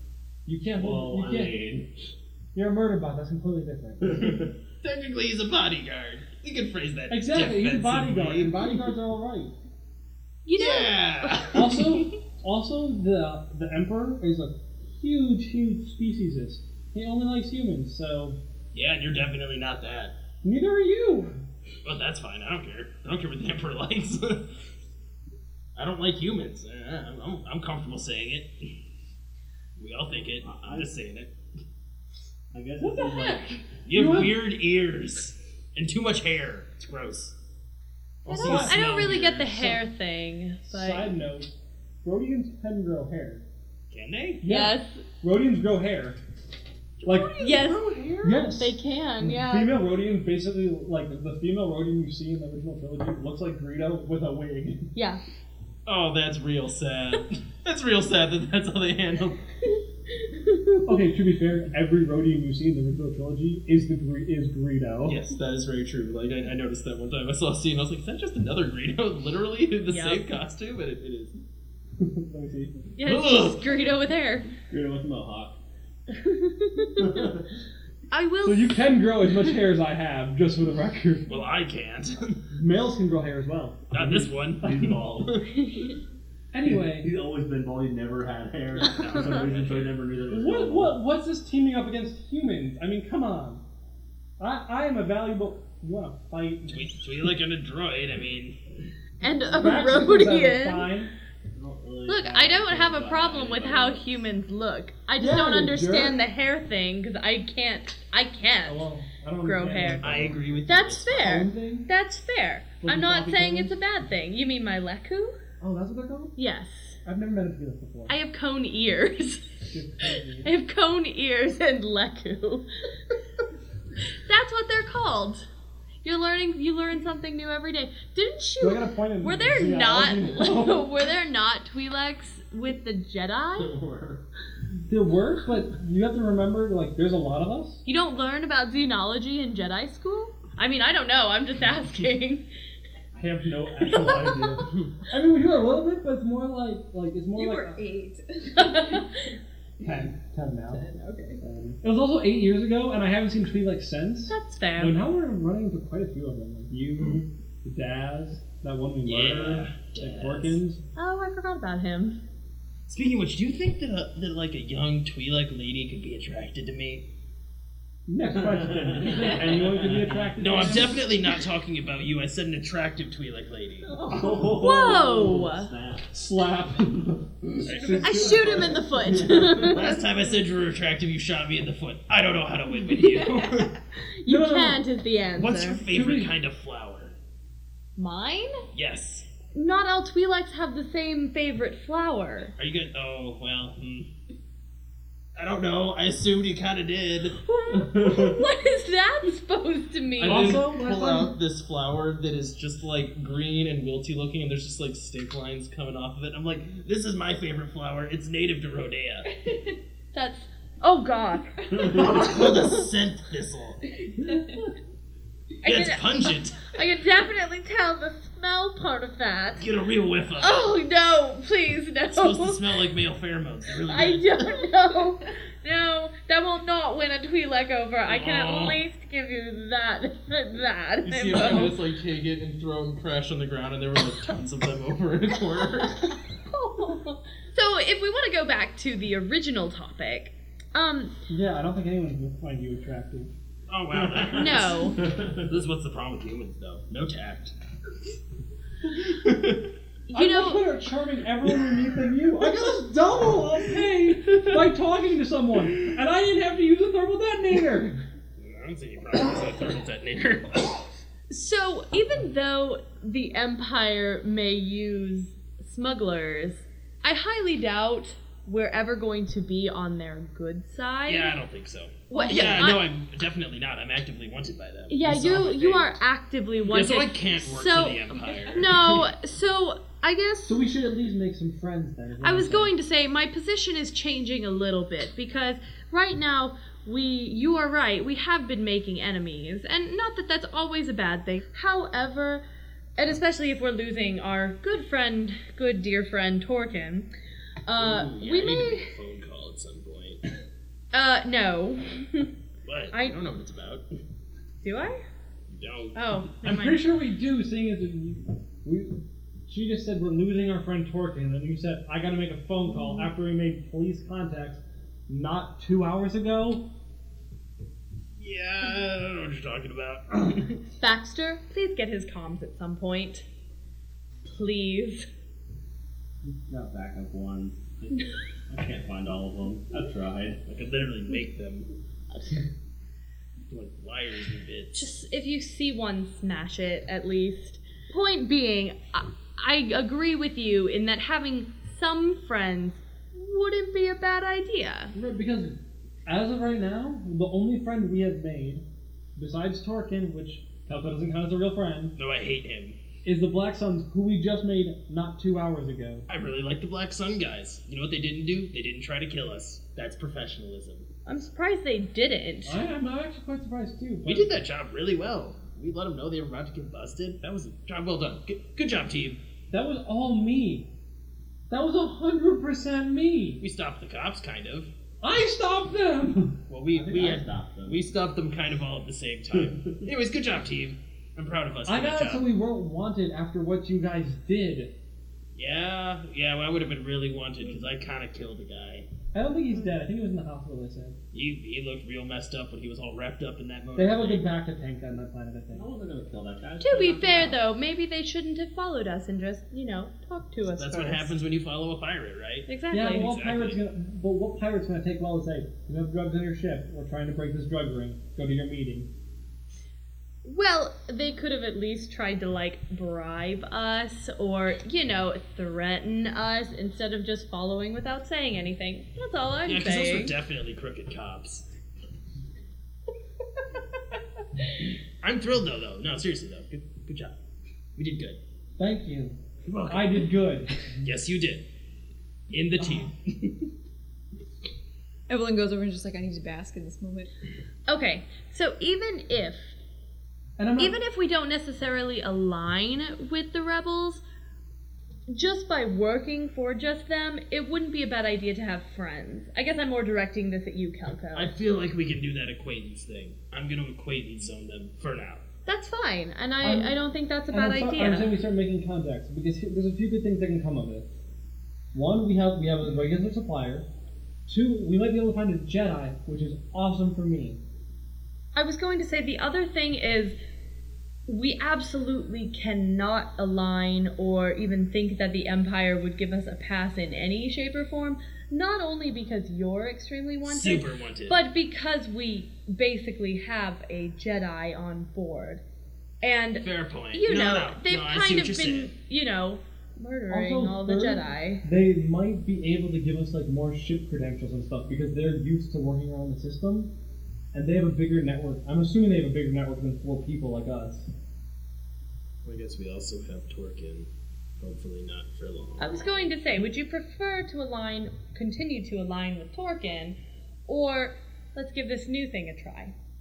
You can't. Well, hold I you can't. mean, You're a murder bot. That's completely different. Technically, he's a bodyguard. We could phrase that. exactly. You're a defensively. bodyguard. And bodyguards are all right. You know, Yeah. also, also the the emperor is a huge, huge speciesist. He only likes humans, so yeah, and you're definitely not that. neither are you. Well, that's fine. I don't care. I don't care what the emperor likes. I don't like humans. Uh, I'm, I'm comfortable saying it. We all think it. I'm just saying it. I guess what Oh the heck? You have weird ears and too much hair. It's gross. I Also, don't, you I don't smell really get the weird. hair thing. But Side note: Rhodians can grow hair. Can they? yes, Rhodians grow hair. Like yes, yes, they can. Yeah. female Rhodian basically like the female Rhodian you see in the original trilogy looks like Greedo with a wig. Yeah. Oh, that's real sad. that's real sad that that's how they handle. okay, to be fair, every Rhodian you see in the original trilogy is the Gre- is Greedo. Yes, that is very true. Like I, I noticed that one time I saw a scene. I was like, "Is that just another Greedo? Literally in the Yeah. same costume?" And it, it is. Let me see. Yeah, it's Ugh. just Greedo with hair. You're with the mohawk. I will. So you can grow as much hair as I have, just for the record. Well, I can't. Males can grow hair as well. Not this one. He's bald. Anyway, He's always been bald. He never had hair. For some reason, so I never knew that was what, going what what's this teaming up against humans? I mean, come on. I I am a valuable. You want to fight? we, we look at a droid. I mean, and a Max thinks I'm Rhodian. fine. on. Not really Look, sure I don't what have a that problem is, with but- how humans look. I just Yeah, don't you understand the hair thing because I can't. I Oh, can't. well, I don't Grow understand I agree with That's you. fair. Bone thing? That's fair. What I'm do not Bobby saying Bones? it's a bad thing. You mean my leku? Oh, that's what they're called. Yes. I've never met a penis before. I have cone ears. Just crazy. I have cone ears and leku. That's what they're called. You're learning. You learn something new every day. Didn't Do I get a you? point in Were there not? genealogy? No. were there not Twi'leks with the Jedi? there were, but you have to remember, like, there's a lot of us. You don't learn about xenology in Jedi school? I mean, I don't know. I'm just asking. I have no actual idea. I mean, we do a little bit, but it's more like, like it's more You like were eight. That's ten, ten now. okay. Um, it was also eight years ago, and I haven't seen Tweet like since. But fair. now we're running into quite a few of them. Like you, Daz, that one we murdered, like Porkins. Oh, I forgot about him. Speaking of which, do you think that a, that like a young Twi'lek lady could be attracted to me? Next question. You think Anyone could be attracted. No, to I'm him? definitely not talking about you. I said an attractive Twi'lek lady. Whoa! Snap. Oh. slap. I shoot him in the foot. Last time I said you were attractive, you shot me in the foot. I don't know how to win with you. you No, no, no. can't is the answer. What's your favorite kind of flower? Mine? Yes. Not all Twi'leks have the same favorite flower. Are you gonna? Oh well. Hmm. I don't know. I assumed you kind of did. what is that supposed to mean? I did Also, last pull time- out this flower that is just like green and wilty looking, and there's just like stink lines coming off of it. I'm like, this is my favorite flower. It's native to Rodea. That's. Oh, God. It's called a scent thistle. Yeah, it's did it. pungent. I can definitely tell the smell part of that. Get a real whiff of. it. Oh, no. Please, no. It's supposed to smell like male pheromones. They're Really I good. don't know. No, that will not win a Twi'lek over. I can Aw. at least give you that. that. You see him trying to just like take it and throw and crash on the ground, and there were like tons of them over in a corner. so if we want to go back to the original topic, um, yeah, I don't think anyone would find you attractive. Oh wow. no. this is what's the problem with humans, though. No tact. You I'm know, much better at charming everyone we meet than you. I got this double of pay by talking to someone, and I didn't have to use a thermal detonator. I don't see any problem with that thermal detonator. so even though the Empire may use smugglers I highly doubt we're ever going to be on their good side. Yeah, I don't think so. What- yeah, yeah, no, I- I'm definitely not. I'm actively wanted by them. Yeah, That's all you I you think. are actively Yeah, wanted. so I can't work So- for the Empire. no, so I guess So we should at least make some friends then. is what I I'm was saying. going to say my position is changing a little bit because right now we you are right we have been making enemies and not that that's always a bad thing. However, and especially if we're losing our good friend, good dear friend Torkin, uh, Ooh, yeah, we I need to may make a phone call at some point. uh no. But I- I don't know what it's about. Do I? No. Oh, I'm never pretty mind. sure we do, seeing as we, we. She just said we're losing our friend Torkin, and you said I got to make a phone call Mm-hmm. after we made police contacts, not two hours ago. Yeah, I don't know what you're talking about. Baxter, please get his comms at some point. Please. Not backup ones. I can't find all of them. I've tried. I could literally make them. like liars and bits. just if you see one, smash it at least. Point being, I, I agree with you in that having some friends wouldn't be a bad idea. Right, Because as of right now, the only friend we have made, besides Torkin, which Kelko doesn't count as a real friend, No, I hate him. is the Black Suns, who we just made not two hours ago. I really like the Black Sun guys. You know what they didn't do? They didn't try to kill us. That's professionalism. I'm surprised they didn't. I, I'm actually quite surprised too. We but- did that job really well. We let them know they were about to get busted. That was a job well done. Good, good job, team. That was all me. That was a hundred percent me. We stopped the cops, kind of. I stopped them. Well, we we I had, stopped them. we stopped them kind of all at the same time. Anyways, good job, team. I'm proud of us. I for that got it so job. we weren't wanted after what you guys did. Yeah, yeah. Well, I would have been really wanted because I kind of killed a guy. I don't think he's dead. I think he was in the hospital. They said He he looked real messed up when he was all wrapped up in that motor. they have like a thing. backup tank on that planet. I think. How was I gonna kill that guy? To be fair, though, maybe they shouldn't have followed us and just, you know, talked to us. That's first. what happens when you follow a pirate, right? Exactly. Yeah, but what Exactly. pirate's gonna? But what pirate's gonna take well and say, "You have drugs on your ship. We're trying to break this drug ring. Go to your meeting." Well, they could have at least tried to like bribe us or, you know, threaten us instead of just following without saying anything. That's all I'm Yeah, because those were saying. definitely crooked cops. I'm thrilled though, though. No, seriously though. Good, good job. We did good. Thank you. You're welcome. I did good. Yes, you did. In the team. Evelyn goes over and just like, I need to bask in this moment. okay, so even if And I'm not, even if we don't necessarily align with the rebels, just by working for just them, it wouldn't be a bad idea to have friends. I guess I'm more directing this at you, Kelko. I feel like we can do that acquaintance thing. I'm gonna acquaintance zone them for now. That's fine, and I'm- I, I don't think that's a And bad I'm so- idea. I'm saying we start making contacts because he- there's a few good things that can come of it. One, we have we have a regular supplier. Two, we might be able to find a Jedi, which is awesome for me. I was going to say the other thing is we absolutely cannot align or even think that the Empire would give us a pass in any shape or form, not only because you're extremely wanted, Super wanted. but because we basically have a Jedi on board. And, Fair point. you no, know, no, they've no, I see kind what of you're been, saying. you know, murdering Also, all the third, Jedi. They might be able to give us like more ship credentials and stuff because they're used to working around the system, and they have a bigger network. I'm assuming they have a bigger network than four people like us. I guess we also have Torkin. Hopefully not for long. I was going to say, would you prefer to align, continue to align with Torkin, or let's give this new thing a try?